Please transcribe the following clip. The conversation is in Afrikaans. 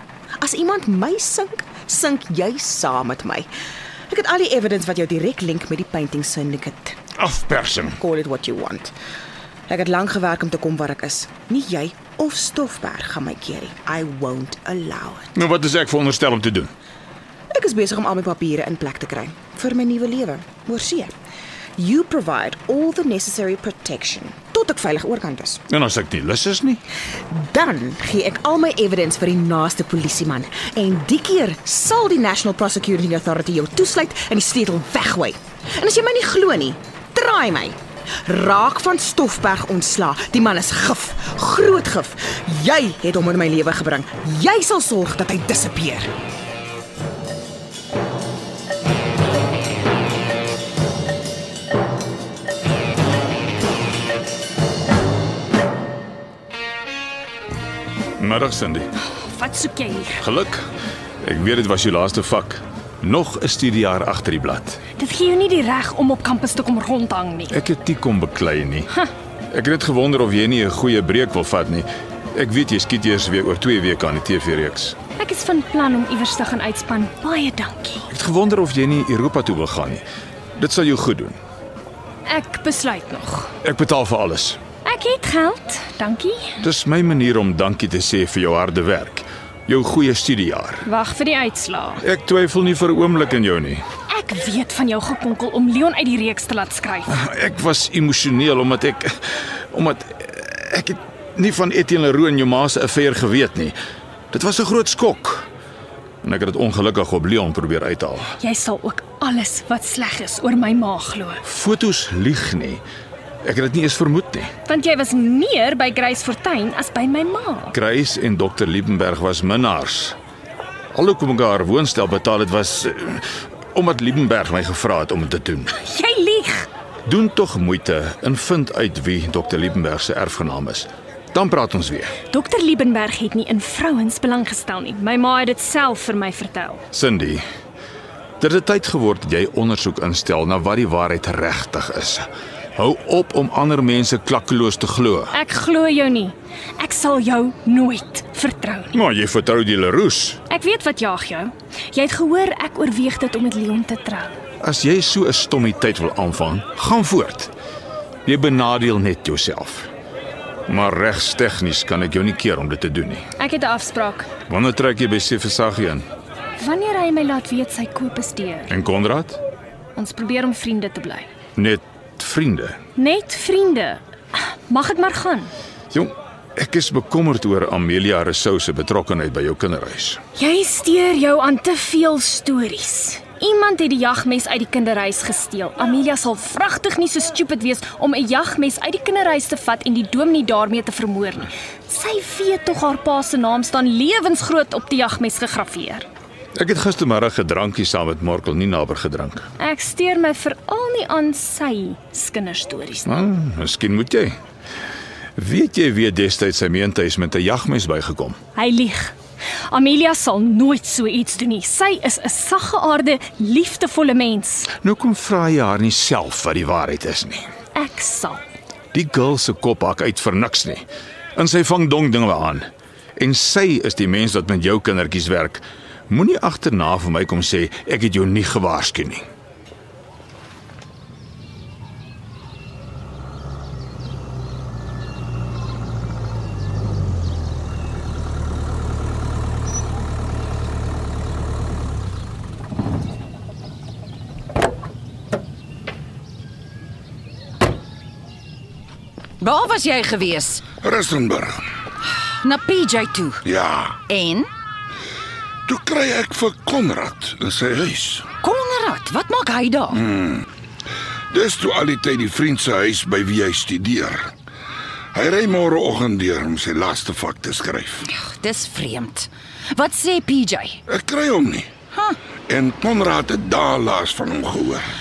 As iemand my sink, sink jy saam met my. Ek het al die evidence wat jou direk link met die painting syndicate. Afpersing. Call it what you want. Ek het lank gewerk om te kom waar ek is. Nie jy of Stoffberg gaan my keer nie. I won't allow it. Nou wat is ek veronderstel om te doen? Ek is besig om al my papiere in plek te kry vir my nuwe lewe. Oorsee. You provide all the necessary protection tot ek veilig oor kan is. En as ek nie lus is nie, Dan gee ek al my evidence vir die naaste polisieman en die keer sal die National Prosecuting Authority jou toesluit en die sleutel weggooi. En as jy my nie glo nie, traai my. Raak van Stoffberg ontslaa. Die man is gif, groot gif. Jy het hom in my lewe gebring. Jy sal sorg dat hy disappear. Goeiemiddag Cindy. Wat soek jy hier? Geluk. Ek weet dit was jou laaste vak. Nog 'n studiejaar agter die blad. Dit gee jou nie die reg om op kampus te kom rondhang nie. Ek het nie kom beklei nie. Ek het net gewonder of jy nie 'n goeie breek wil vat nie. Ek weet jy skiet eers weer oor 2 weke aan die TV-reeks. Ek is van plan om iewers te gaan uitspan. Baie dankie. Ek het gewonder of jy nie Europa toe wil gaan nie. Dit sal jou goed doen. Ek besluit nog. Ek betaal vir alles. Ek het geld. Dankie. Dis my manier om dankie te sê vir jou harde werk, jou goeie studiejaar. Wag vir die uitslae. Ek twyfel nie vir 'n oomblik aan jou nie. Ek weet van jou gekonkel om Leon uit die reeks te laat skryf. Ek was emosioneel omdat ek omdat ek het nie van Etienne Leroux en jou ma se affair geweet nie. Dit was 'n groot skok. En ek het dit ongelukkig op Leon probeer uithaal. Jy sal ook alles wat sleg is oor my ma glo, Fotos lieg nie. Ek het dit nie eens vermoed nie. want jy was meer by Grace Fortuin as by my ma. Grace en Dr. Liebenberg was minnaars. Alhoekom ek haar woonstel betaal het was eh, omdat Liebenberg my gevra het om dit te doen. Jy lieg. Doen tog moeite en vind uit wie Dr. Liebenberg se erfgenaam is. Dan praat ons weer. Dokter Liebenberg het nie in vrouens belang gestel nie. My ma het dit self vir my vertel. Cindy, dit het tyd geword dat jy ondersoek instel na wat die waarheid regtig is. Hou op om ander mense klakkeloos te glo. Ek glo jou nie. Ek sal jou nooit vertrou nie. Maar jy vertrou die Leroux. Ek weet wat jaag jou. Jy het gehoor ek oorweeg dit om met Leon te trou. As jy so 'n stommiteit wil aanvang, gaan voort. Jy benadeel net jouself. Maar regstegnies kan ek jou nie keer om dit te doen nie. Ek het 'n afspraak. Wanneer trek jy by Sefasaghi in? Wanneer hy my laat weet sy koop is deur, En Konrad? ons probeer om vriende te bly. Net vriende. Net vriende. Mag ek maar gaan. Jong, ek is bekommerd oor Amelia Rousseau se betrokkeheid by jou kinderhuis. Jy steur jou aan te veel stories. Iemand het die jagmes uit die kinderhuis gesteel. Amelia sal vragtig nie so stupid wees om 'n jagmes uit die kinderhuis te vat en die dominee daarmee te vermoor nie. Sy weet tog haar pa se naam staan lewensgroot op die jagmes gegraveer. Ek het gistermiddag 'n drankie saam met Markel Ninaber gedrink. Ek steur my veral nie aan sy skinderstories nie. Maar, Nou, miskien moet jy. Weet jy wie destyds sy meentuis met 'n jagmes bygekom? Hy lieg. Amelia sal nooit so iets doen nie. Sy is 'n saggeaarde, liefdevolle mens. Nou kom vra jy haar nie self wat die waarheid is nie. Ek sal Die girl se kop hak uit vir niks nie. En sy vang dong dinge aan. En sy is die mens wat met jou kindertjies werk. Moenie agterna vir my kom sê ek het jou nie gewaarsku nie. Waar was jy gewees? Rustenburg. Na PJ toe. Ja, En toe kry ek vir Konrad in sy huis. Konrad, wat maak hy daar? Dis toe al die tyd die vriend se huis by wie hy studeer. Hy ry môreoggend deur om sy laaste vak te skryf. Ag, Dis vreemd. Wat sê PJ? Ek kry hom nie. Ha, En Konrad het daar laas van hom gehoor.